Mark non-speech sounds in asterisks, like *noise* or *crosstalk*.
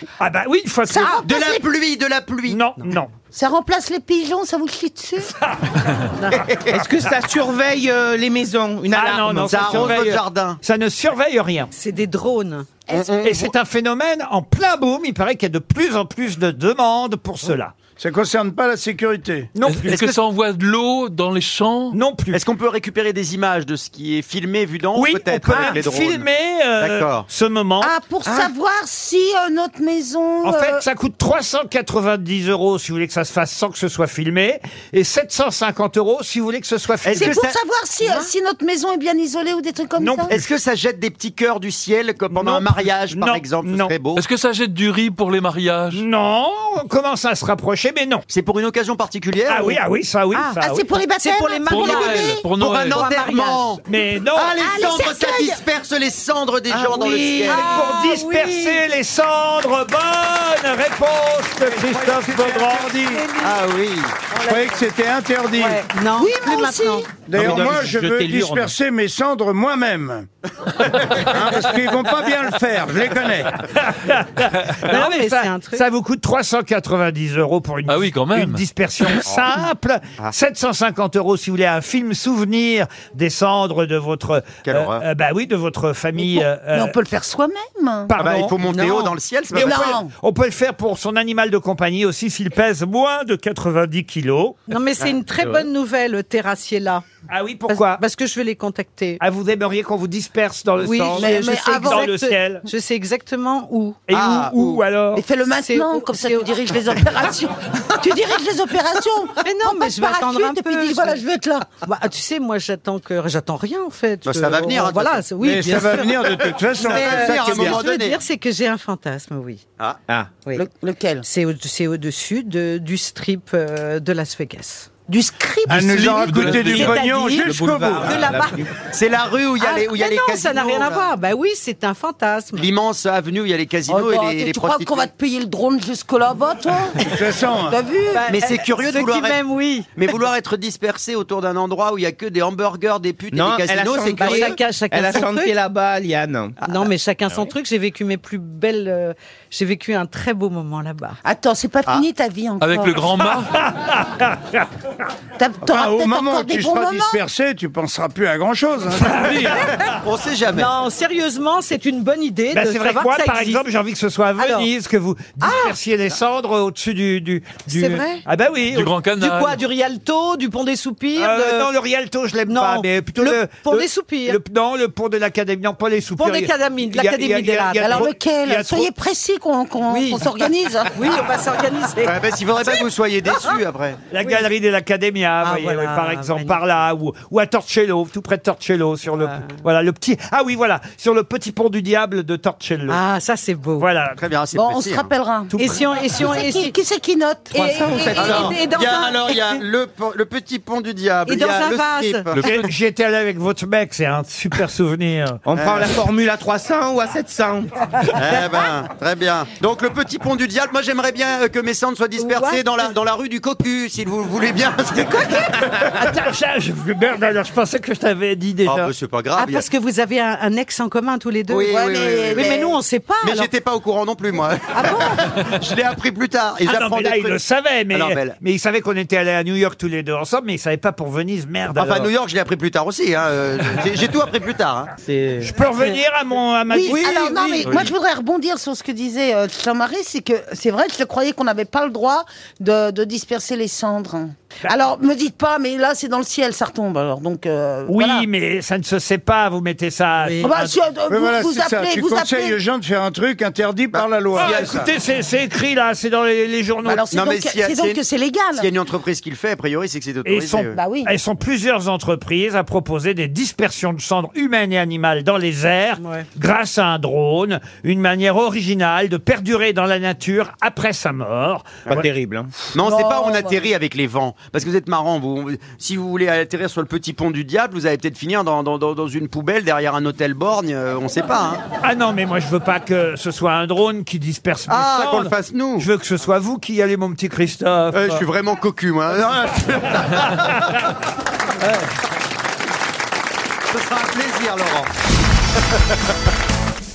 Ah bah oui, une fois que Ça remplace, De la les... pluie, de la pluie non, non. ça remplace les pigeons, ça vous chie *laughs* dessus Ah. Est-ce que ça surveille euh, les maisons Une Ah non, alarme non, Ça arrose surveille- votre jardin. Ça ne surveille rien. C'est des drones. Et c'est un phénomène en plein boom. Il paraît qu'il y a de plus en plus de demandes pour cela. Ça concerne pas la sécurité. Non Est-ce plus. que, ça envoie de l'eau dans les champs Non plus. Est-ce qu'on peut récupérer des images de ce qui est filmé, vu d'en haut, Oui, on peut-être peut avec les même drones filmer euh, D'accord. ce moment. Hein Ah, pour savoir si euh, notre maison... En euh, fait, ça coûte 390 euros si vous voulez que ça se fasse sans que ce soit filmé, et 750 euros si vous voulez que ce soit filmé. C'est que pour ça- *laughs* savoir si, euh, si notre maison est bien isolée ou des trucs comme Non ça plus. Est-ce que ça jette des petits cœurs du ciel comme pendant Non. un mariage, par Non. exemple Ce Non. serait beau. Est-ce que ça jette du riz pour les mariages Non, on commence à se rapprocher, mais non. C'est pour une occasion particulière Ah ou- oui, ah oui, ça oui, ça Ah, c'est oui. pour les baptêmes pour les Pour mariages. Noël. Pour Pour Noël. un enterrement Mais non, Ah Ah, les Ah, les cendres, ça cercueils disperse les cendres des gens dans le oui, ciel. c'est pour Ah, disperser les cendres. Bonne réponse de Christophe Beaugrand. Ah oui. Je croyais que c'était interdit. Non, Oui, plus maintenant. D'ailleurs, moi, je veux disperser mes cendres moi-même. Hein, parce qu'ils vont pas bien le faire, je les connais. Non, mais ça, ça vous coûte 390 euros pour une, une *laughs* Ah dispersion simple. 750 euros si vous voulez un film souvenir des cendres de votre, euh, euh, bah oui, de votre famille. euh, Mais on peut le faire Ah soi-même. bah, Non. Mais on, non. peut, on peut le faire pour son animal de compagnie aussi s'il pèse moins de 90 kilos. Non, mais Ah, c'est une très bonne nouvelle, le terrassier là. Ah oui, pourquoi parce, que je vais les contacter. Ah, vous aimeriez qu'on vous disperse dans le oui, sens, mais, mais avant- dans le ciel. Je sais exactement où. Et Ah, où, où, alors Et fais-le maintenant, comme ça tu diriges les *laughs* opérations. tu diriges les opérations. Mais non, mais je vais attendre un peu. Et puis dis, voilà, je vais être là. Bah, tu sais, moi, j'attends que j'attends rien en fait. Euh, Bah, ça va venir, hein, de voilà, toute c'est- façon. oui, Mais bien ça va sûr. venir de toute façon, Mais, c'est ça euh, qui est ce que bien. je veux donné. dire, c'est que j'ai un fantasme, oui. Ah. Oui. lequel C'est au- c'est au-dessus de- du strip euh, de Las Vegas. Du strip Ah, nous aura coûté du pognon jusqu'au bout. Ah, De la La barre. Ah, rue. C'est la rue où il y a les- où il y a mais les non, ça n'a casinos, rien à là. voir. Ben oui, c'est un fantasme. L'immense avenue où il y a les casinos Oh, bah, et les, tu les crois qu'on prostituées. va te payer le drone jusqu'au là-bas, toi *laughs* hein. T'as vu Bah, Mais c'est curieux de vouloir. être- oui. Mais vouloir être dispersé autour d'un endroit où il y a que des hamburgers, des putes Non, et des elle a casinos, c'est chanté, curieux. Chacun- chacun elle a son chanté truc. là-bas, Liane. Ah, non, mais chacun son truc. J'ai vécu mes plus belles. euh, J'ai vécu un très beau moment là-bas. Attends, c'est pas Ah. fini ta vie encore. Avec le grand *laughs* mât *laughs* T'as- Enfin, t'auras Ah, au peut-être moment encore où des tu bons seras moments. dispersé, tu penseras plus à grand-chose. hein. *laughs* On sait jamais. Non, sérieusement, c'est une bonne idée Bah, de c'est vrai que savoir moi, que ça par existe. exemple, j'ai envie que ce soit à Alors. Ah, Venise, que vous dispersiez les cendres au-dessus du, du, du- C'est vrai Ah bah oui. Du Grand Canal. Du quoi Du Rialto Du Pont des Soupirs Euh, de- Non, le Rialto, je l'aime Non, pas, mais plutôt le le, pont le- des Soupirs. le- non, le pont de l'Académie, non pas les Soupirs. Pont des Il y a- Académies, de il y a- l'Académie il y a- il y a- des il y a Lattes. trop- Alors il y a lequel trop- Soyez précis qu'on qu'on- qu'on s'organise. *laughs* Oui, on va s'organiser. Ouais, bah, s'il faudrait pas que vous soyez hein, déçus après. La galerie de l'Academia, Ah, vous voyez, voilà, oui, par exemple, par là, ou, ou à Torcello, tout près de Torcello, sur le, voilà, le petit, ah oui, voilà, sur le petit pont du diable de Torcello. Ah, ça, c'est beau. Voilà. Très bien, hein. Bon, on se hein. rappellera. Et si on- et si on- Qui c'est et qui- si- qui c'est qui note Et- et- et- Alors, et dans il y a- un- alors, il *laughs* y a le, po- le petit pont du diable. Et il y dans a un le vase. strip. J'ai- J'étais allé avec votre mec, c'est un super souvenir. Euh. On prend la formule à 300 ou à 700 Eh ben, très bien. Donc le petit pont du diable, moi j'aimerais bien euh, que mes cendres soient dispersées dans la, dans la rue du cocu, si vous le voulez bien. *laughs* Attends, ça, je, merde, alors, je pensais que je t'avais dit déjà. Ah, bah, c'est pas grave. Ah, parce que vous avez un, un ex en commun tous les deux. Oui, Ouais, mais, oui, oui, oui, mais- oui. mais nous, on sait pas. Mais alors. Ah j'étais pas au courant non plus, moi. *laughs* Je l'ai appris plus tard. Et ah non, j'apprends mais là, des il trucs. le savait, mais, Ah non, mais elle- mais il savait qu'on était allés à New York tous les deux ensemble, mais il savait pas pour Venise, merde. Ah, bah, Enfin, alors. New York, je l'ai appris plus tard aussi. hein, *laughs* euh, J'ai j'ai tout appris plus tard. hein. Je peux revenir à mon, Ah, à ma Oui, alors non, mais oui. moi je voudrais rebondir sur ce que disait euh, Jean-Marie, c'est que c'est vrai, je croyais qu'on n'avait pas le droit de, de disperser les cendres. Bah. Alors, me dites pas, mais là c'est dans le ciel, ça retombe. Alors donc, euh, Oui, voilà. mais ça ne se sait pas, vous mettez ça. Ah bah, si, euh, Mais vous- voilà, vous c'est ça. appelez, Tu vous conseilles appelez. aux gens de faire un truc interdit par la loi. Ah, écoutez, c'est c'est écrit là, c'est dans les, les journaux. Bah, alors, c'est Non, mais donc, s'il y a- c'est s'il y a donc une- que c'est légal. Bah S'il y a une entreprise qui le fait, a priori, c'est que c'est Et autorisé. ils sont, euh. elles sont plusieurs entreprises à proposer des dispersions de cendres humaines et animales dans les airs grâce à un drone, une manière originale de perdurer dans la nature après sa mort. Pas terrible. hein. Non, c'est pas Non, on bah. atterrit avec les vents. Parce que vous êtes marrant, vous. Si vous voulez atterrir sur le petit pont du diable, vous allez peut-être finir dans, dans, dans- dans une poubelle derrière un hôtel borgne, euh, on sait pas. hein. Ah non, mais moi je veux pas que ce soit un drone qui disperse mes Ah, cendres. qu'on le fasse nous. Je veux que ce soit vous qui y allez, mon petit Christophe. Euh, Euh, je suis vraiment cocu, moi. *laughs* Ce sera un plaisir, Laurent.